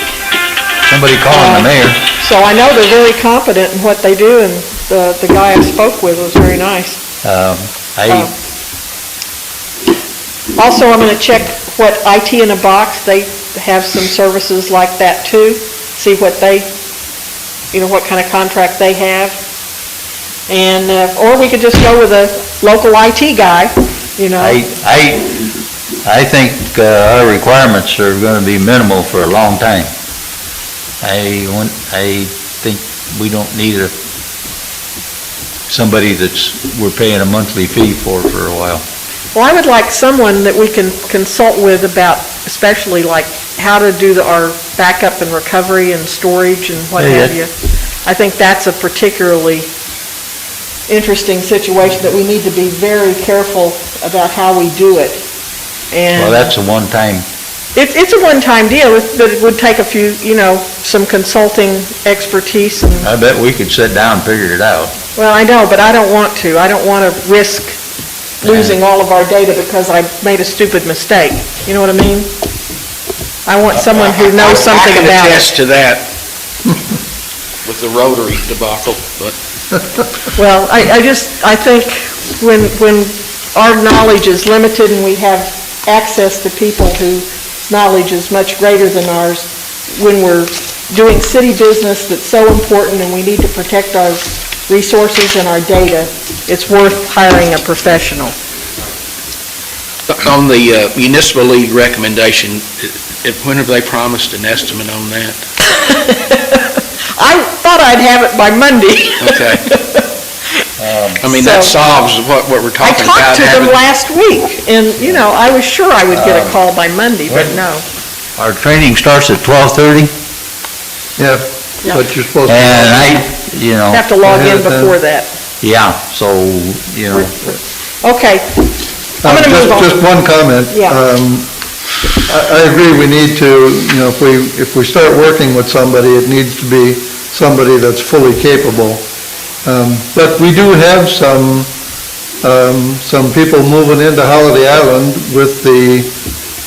Somebody calling the mayor. so I know they're very competent in what they do, and the, the guy I spoke with was very nice. Um, I, Also, I'm gonna check what IT in a Box, they have some services like that too, see what they, you know, what kind of contract they have. And, uh, or we could just go with a local IT guy, you know. I, I, I think uh, our requirements are gonna be minimal for a long time. I want, I think we don't need a, somebody that's, we're paying a monthly fee for, for a while. Well, I would like someone that we can consult with about, especially like how to do the- our backup and recovery and storage and what Yeah, have you. yeah. I think that's a particularly interesting situation that we need to be very careful about how we do it. And Well, that's a one-time, it's, it's a one-time deal, but it would take a few, you know, some consulting expertise and I bet we could sit down and figure it out. Well, I know, but I don't want to. I don't want to risk losing all of our data because I made a stupid mistake. You know what I mean? I want someone who I- I- knows something I about can it. attest to that with the Rotary debacle, but Well, I, I just, I think when, when our knowledge is limited and we have access to people whose knowledge is much greater than ours, when we're doing city business that's so important and we need to protect our resources and our data, it's worth hiring a professional. on the uh, municipal league recommendation, i- i- when have they promised an estimate on that? I thought I'd have it by Monday. Okay. I mean, that So- solves what, what we're I talking about. talked to them having- Um, last week, and, you know, I was sure I would get a call by Monday, but When? no. Our training starts at twelve-thirty, Yeah, Yeah. but you're supposed and to, I, you Oh, know, Have to log in uh, Yeah, then- before that. yeah, so, you know, Okay, I'm Uh, gonna just, move on. just one comment. Yeah. Um, I, I agree, we need to, you know, if we, if we start working with somebody, it needs to be somebody that's fully capable. Um, But we do have some, um, some people moving into Holiday Island with the